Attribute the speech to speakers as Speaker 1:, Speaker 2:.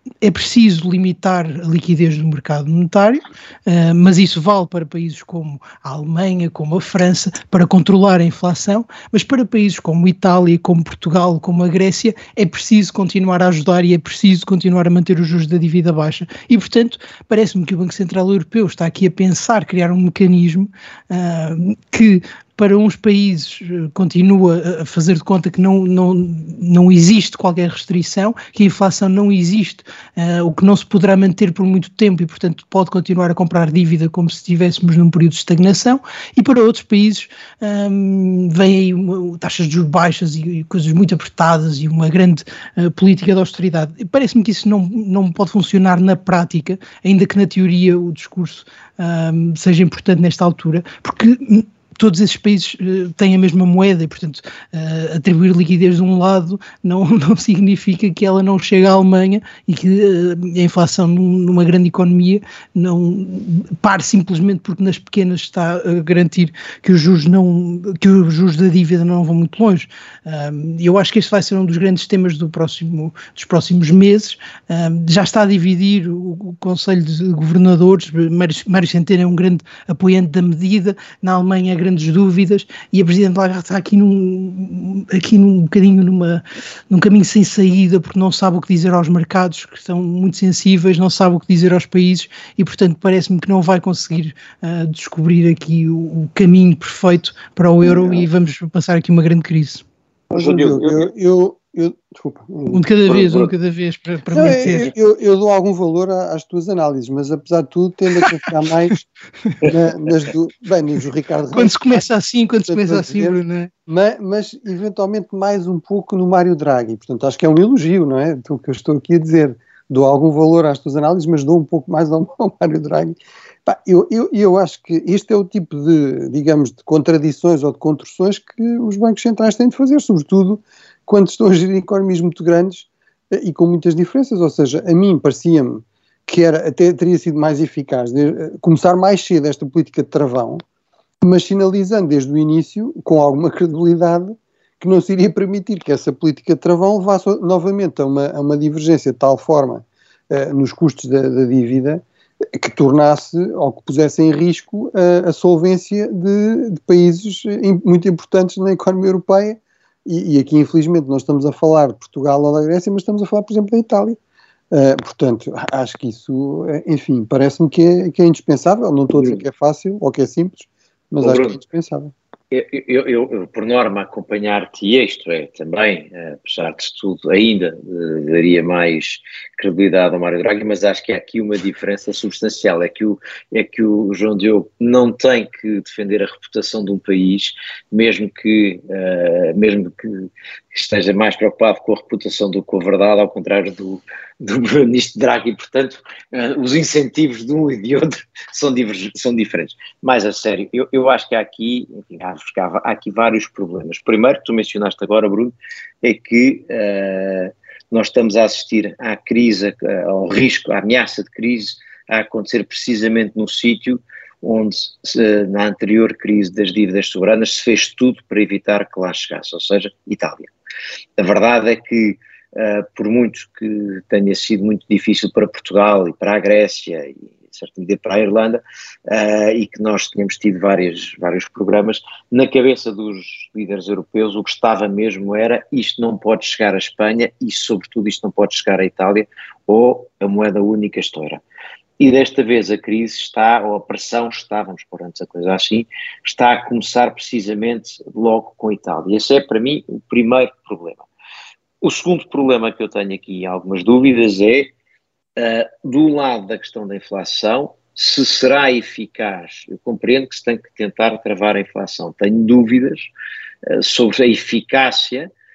Speaker 1: é preciso limitar a liquidez do mercado monetário, uh, mas isso vale para países como a Alemanha, como a França, para controlar a inflação, mas para países como Itália, como Portugal, como a Grécia, é preciso continuar a ajudar e é preciso continuar a manter os juros da dívida baixa. E, portanto, parece-me que o Banco Central Europeu está aqui a pensar criar um mecanismo uh, que para uns países eh, continua a fazer de conta que não, não, não existe qualquer restrição, que a inflação não existe, uh, o que não se poderá manter por muito tempo e, portanto, pode continuar a comprar dívida como se estivéssemos num período de estagnação, e para outros países um, vêm aí uma, taxas de juros baixas e, e, coisas muito apertadas e uma grande uh, política de austeridade. Parece-me que isso não, não pode funcionar na prática, ainda que na teoria o discurso um, seja importante nesta altura, porque todos esses países uh, têm a mesma moeda e, portanto, uh, atribuir liquidez de um lado não, não significa que ela não chegue à Alemanha e que uh, a inflação numa grande economia não pare simplesmente porque nas pequenas está a garantir que os juros, não, que os juros da dívida não vão muito longe. eu acho que este vai ser um dos grandes temas do próximo, dos próximos meses. já está a dividir o, Conselho de Governadores, Mário Centeno é um grande apoiante da medida, na Alemanha a grandes dúvidas e a Presidente Lagarde está aqui num, aqui num bocadinho numa, num caminho sem saída porque não sabe o que dizer aos mercados que estão muito sensíveis, não sabe o que dizer aos países e portanto parece-me que não vai conseguir uh, descobrir aqui o, o, caminho perfeito para o euro e vamos passar aqui uma grande crise.
Speaker 2: Eu, eu, eu, eu, desculpa.
Speaker 1: Um de cada vez, um de cada vez, para, para não,
Speaker 2: eu, eu, eu, dou algum valor às tuas análises, mas apesar de tudo, tendo a confiar mais na, nas do. Bem, nos Ricardo
Speaker 1: Quando se começa assim, quando se começa assim, Bruno, é?
Speaker 2: mas, mas eventualmente mais um pouco no Mário Draghi. Portanto, acho que é um elogio, não é? O que eu estou aqui a dizer. Dou algum valor às tuas análises, mas dou um pouco mais ao, ao Mário Draghi. Pá, eu, eu, eu acho que este é o tipo de, digamos, de contradições ou de construções que os bancos centrais têm de fazer, sobretudo quando estão a gerir economias muito grandes eh, e com muitas diferenças. Ou seja, a mim parecia-me que era, até teria sido mais eficaz de, eh, começar mais cedo esta política de travão, mas sinalizando desde o início, com alguma credibilidade, que não se iria permitir que essa política de travão levasse novamente a uma, a uma divergência de tal forma uh, nos custos da, da, dívida que tornasse ou que pusesse em risco uh, a solvência de, de países muito importantes na economia europeia e, e, aqui, infelizmente, não estamos a falar de Portugal ou da Grécia, mas estamos a falar, por exemplo, da Itália. Uh, portanto, acho que isso, eh, enfim, parece-me que é, que é indispensável. Não estou a dizer que é fácil ou que é simples, mas acho que é indispensável.
Speaker 3: Eu, eu, eu, por norma, acompanhar-te, isto é também, apesar de tudo, ainda daria mais credibilidade ao Mário Draghi, mas acho que há aqui uma diferença substancial. É que, o, é que o João Diogo não tem que defender a reputação de um país, mesmo que, uh, mesmo que esteja mais preocupado com a reputação do que com a verdade, ao contrário do, do ministro Draghi. Portanto, uh, os incentivos de um e de outro são, são diferentes. Mais a sério, eu, eu acho que há aqui, enfim, há, há aqui vários problemas. Primeiro, tu mencionaste agora, Bruno, é que uh, nós estamos a assistir à crise, ao risco, à ameaça de crise a acontecer precisamente no sítio onde na anterior crise das dívidas soberanas se fez tudo para evitar que lá chegasse, ou seja, Itália. A verdade é que, uh, por muito que tenha sido muito difícil para Portugal e para a Grécia e certa medida para a Irlanda, uh, e que nós tínhamos tido vários, vários programas, na cabeça dos líderes europeus o que estava mesmo era isto não pode chegar à Espanha e sobretudo isto não pode chegar à Itália ou a moeda única estoura. E desta vez a crise está, ou a pressão está, vamos pôr antes a coisa assim, está a começar precisamente logo com a Itália. Esse é, para mim, o primeiro problema. O segundo problema que eu tenho aqui algumas dúvidas é, uh, do lado da questão da inflação, se será eficaz. Eu compreendo que se tem que tentar travar a inflação. Tenho dúvidas uh, sobre a eficácia